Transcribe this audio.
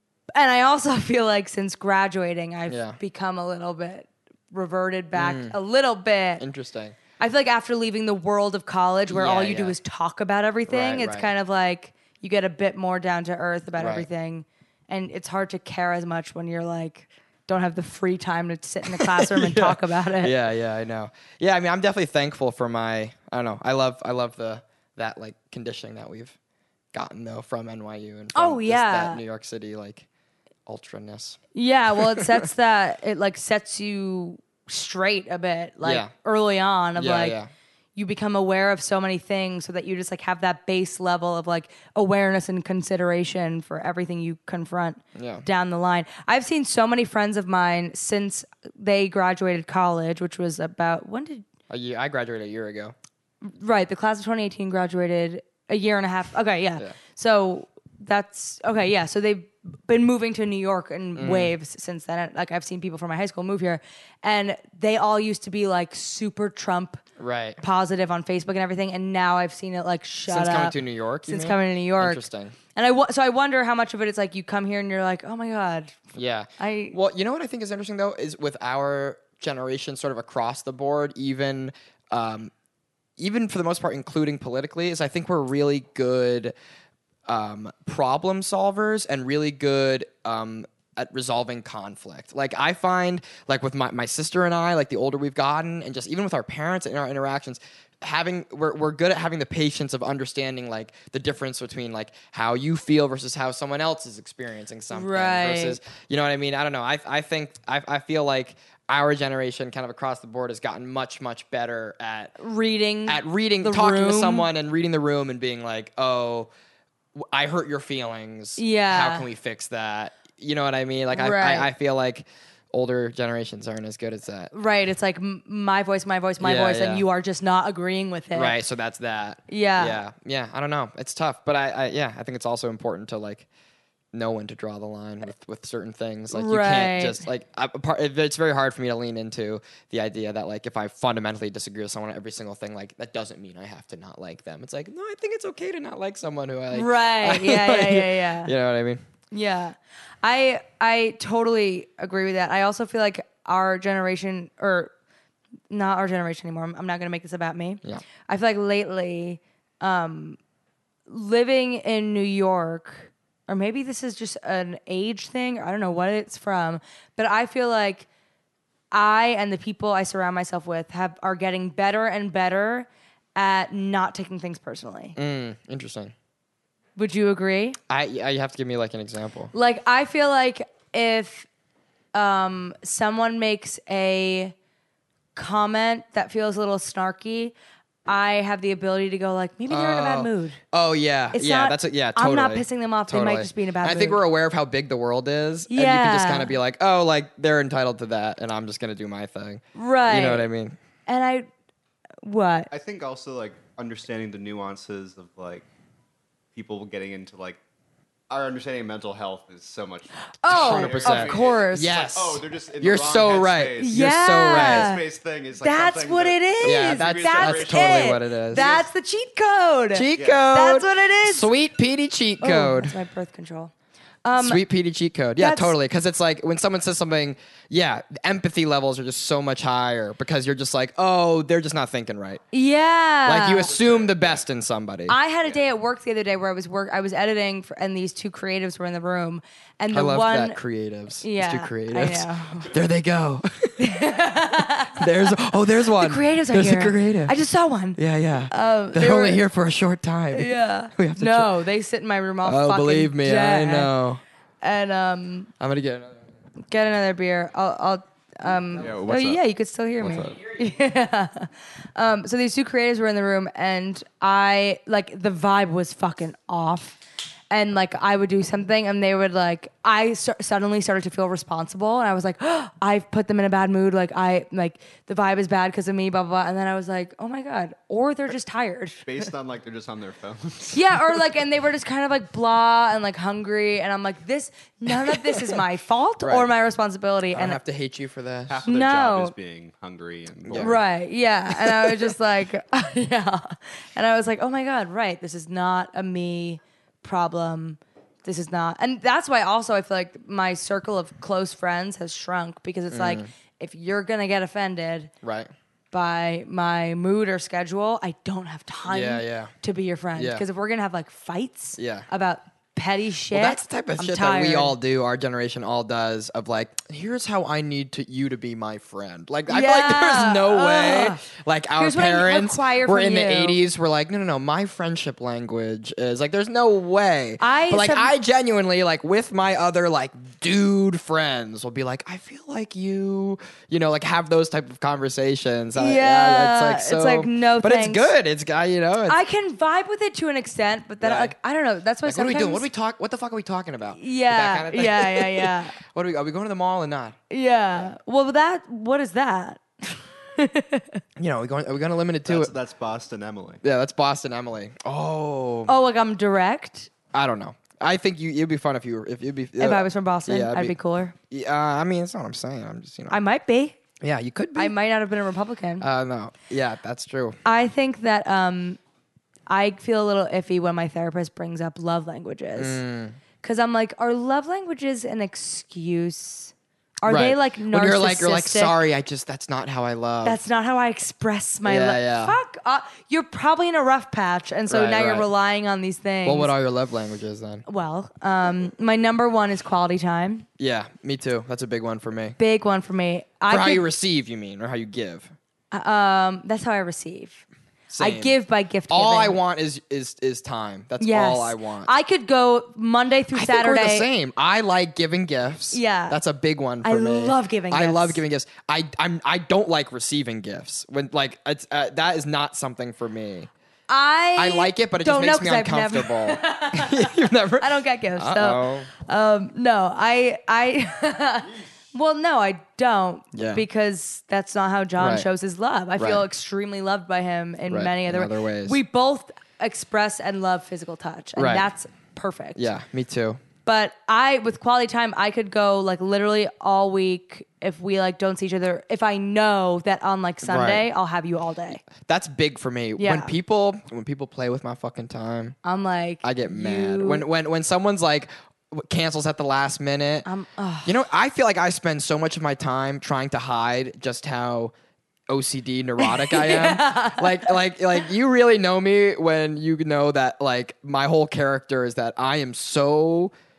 And I also feel like since graduating, I've Yeah. Mm. become a little bit reverted back a little bit. interesting. I feel like after leaving the world of college where all Yeah, you do yeah. is talk about everything, Right, it's right. kind of like you get a bit more down to earth about Right. everything. And it's hard to care as much when you're like, don't have the free time to sit in the classroom and talk about it. Yeah, yeah, I know. Yeah, I mean, I'm definitely thankful for my. I don't know. I love, I love the that like conditioning that we've gotten though from NYU and from Oh, this- yeah. that New York City like ultraness. Yeah, well, it sets that, it like sets you straight a bit, like Yeah. early on, of Yeah, like, yeah. you become aware of so many things so that you just like have that base level of like awareness and consideration for everything you confront Yeah. down the line. I've seen so many friends of mine since they graduated college, which was about when did A year, I graduated a year ago. right, the class of 2018 graduated a year and a half. Okay, yeah. So that's okay, yeah. So they been moving to New York in Mm. waves since then. Like I've seen people from my high school move here, and they all used to be like super Trump Right. positive on Facebook and everything, and now I've seen it like shut Since coming up. to New York, you Since mean? coming to New York, Interesting. And I wa- so I wonder how much of it it's like you come here and you're like, oh my god, Yeah. I- well, you know what I think is interesting though is with our generation, sort of across the board, even, um, even for the most part, including politically, is I think we're really good um, problem solvers and really good. Um, at resolving conflict. Like I find like with my, my sister and I, like the older we've gotten and just even with our parents and our interactions, having we're, we're good at having the patience of understanding like the difference between like how you feel versus how someone else is experiencing something Right. versus you know what I mean? I don't know. I I think I I feel like our generation kind of across the board has gotten much much better at reading at reading the talking to room. someone and reading the room and being like, "Oh, w- I hurt your feelings. Yeah. How can we fix that?" You know what I mean? Like Right. I, I I feel like older generations aren't as good as that. Right, it's like m- my voice, my voice, my Yeah, voice, yeah. and you are just not agreeing with it. Right, so that's that. Yeah. yeah, yeah. I don't know. It's tough, but I, I, yeah, I think it's also important to like know when to draw the line with, with certain things. Like you Right. can't just like I, a part, it's very hard for me to lean into the idea that like if I fundamentally disagree with someone on every single thing, like that doesn't mean I have to not like them. It's like no, I think it's okay to not like someone who I like. Right. Yeah, yeah, Like, yeah, yeah. You know what I mean? Yeah. I I totally agree with that. I also feel like our generation or not our generation anymore. I'm, I'm not going to make this about me. Yeah. I feel like lately um living in New York or maybe this is just an age thing. I don't know what it's from, but I feel like I and the people I surround myself with have are getting better and better at not taking things personally. Interesting. Would you agree? I, I you have to give me like an example. Like I feel like if um someone makes a comment that feels a little snarky, I have the ability to go like maybe they're in a bad mood. Oh yeah, It's yeah. not- that's a, yeah. Totally. I'm not pissing them off. They might just be in a bad And I think mood. we're aware of how big the world is, and you can just Yeah. kind of be like, oh, like they're entitled to that, and I'm just gonna do my thing. Right. You know what I mean? And I what? I think also like understanding the nuances of like people getting into like our understanding of mental health is so much. Oh, greater. 100%. of course. It's like, Yes. oh, they're just in the You're wrong so right. headspace. You're so Yeah. right. Headspace thing is like That's something what it that- is. Yeah, that's, that's- that's totally it. what it is. That's the cheat code. Cheat code. That's what it is. Sweet Petey cheat Oh, code. That's my birth control. Sweet Petey cheat code. Yeah, that's- totally. Because it's like when someone says something, yeah, empathy levels are just so much higher because you're just like, oh, they're just not thinking right. Yeah. Like you assume the best in somebody. I had a day at work the other day where I was work I was editing for, and these two creatives were in the room and the I love one that creatives. Yeah, These two I creatives. know. There they go. there's oh, there's one. the creatives are there's here. a creative. I just saw one. yeah yeah. they They're only were- here for a short time. Yeah. We have to no, they sit in my room all Oh, fucking believe me, I day. know. And um, I'm gonna get another. get another beer. I'll. I'll um, Yeah, oh what's up? yeah, you could still hear me. Yeah. Um, so these two creatives were in the room, and I like the vibe was fucking off. And like I would do something, and they would like I st- suddenly started to feel responsible, and I was like, I've put them in a bad mood. Like I like the vibe is bad because of me, blah, blah blah. And then I was like, oh my god, or they're just tired. Based on like they're just on their phones. Yeah, or like, and they were just kind of like blah and like hungry, and I'm like, this, none of this is my fault or Right. my responsibility, I and have to hate you for that. Half of their job No. is being hungry and bored. right, yeah, and I was just like, yeah, and I was like, oh my god, right, this is not a me problem, this is not, and that's why also I feel like my circle of close friends has shrunk because it's like, Mm. if you're gonna get offended Right. by my mood or schedule, I don't have time Yeah, yeah. to be your friend. Yeah. Because if we're gonna have like fights Yeah. about petty shit, Well, that's the type of I'm shit tired. that we all do. Our generation all does. Of like, here's how I need to you to be my friend. Like, I feel like Yeah. there's no way. Ugh. Like our Here's what I parents require were from in the you. '80s. We're like, no, no, no. My friendship language is like, there's no way. I but like, some- I genuinely like with my other like dude friends will be like, I feel like you, you know, like have those type of conversations. I- Yeah. it's It's like so. like, no but thanks. it's good. It's guy, you know. It's, I can vibe with it to an extent, but then Yeah. like I don't know. That's why like, what are sometimes we doing? What are we talk? What the fuck are we talking about? yeah, That kind of thing. yeah, yeah, What are we? Are we going to the mall or not? yeah, yeah. Well, that what is that? You know, are we going? Are we going to limit it to That's, it? that's Boston Emily. yeah, that's Boston Emily. Oh, Oh, like I'm direct. I don't know. I think you it'd be fun if you were if you'd be If I was from Boston, Uh, Yeah, I'd, I'd be, be- cooler. Yeah, I mean, that's not what I'm saying. I'm just you know. I might be. yeah, you could be. I might not have been a Republican. Mm. uh, no. Yeah, that's true. I think that um, I feel a little iffy when my therapist brings up love languages Mm. because I'm like, are love languages an excuse? Are they like narcissistic? When you're like you're like sorry, I just that's not how I love. That's not how I express my Yeah, love. yeah. Fuck. Uh, you're probably in a rough patch, and so Right, now you're right. relying on these things. what would all your love languages then? well, um, my number one is quality time. Yeah, me too. That's a big one for me. Big one for me. For how I you could, receive, you mean, or how you give. um, that's how I receive. I Same. give by gift All giving. I want is is is time. That's Yes. all I want. I could go Monday through I think Saturday. we're the same. I like giving gifts. Yeah. that's a big one. for I me. love giving I love gifts. giving gifts. I I'm I don't like receiving gifts. When like it's uh, that is not something for me. I I like it, but it just Eh, don't makes me know 'cause I've never- uncomfortable. You've never. I don't get gifts. Uh-oh. So um, no, I I well no, I don't Yeah. because that's not how John Right. shows his love. I feel Right. extremely loved by him in Right, many in other, other ways. We both express and love physical touch, and Right. that's perfect. Yeah, me too. But I with quality time, I could go like literally all week if we like don't see each other. If I know that on like Sunday, I'll have you all day. That's big for me. Yeah. When people when people play with my fucking time, I'm like I get mad. you- When when when someone's like w- cancels at the last minute. you know, I feel like I spend so much of my time trying to hide just how OCD neurotic I am. Like like like you really know me when you know that like my whole character is that I am so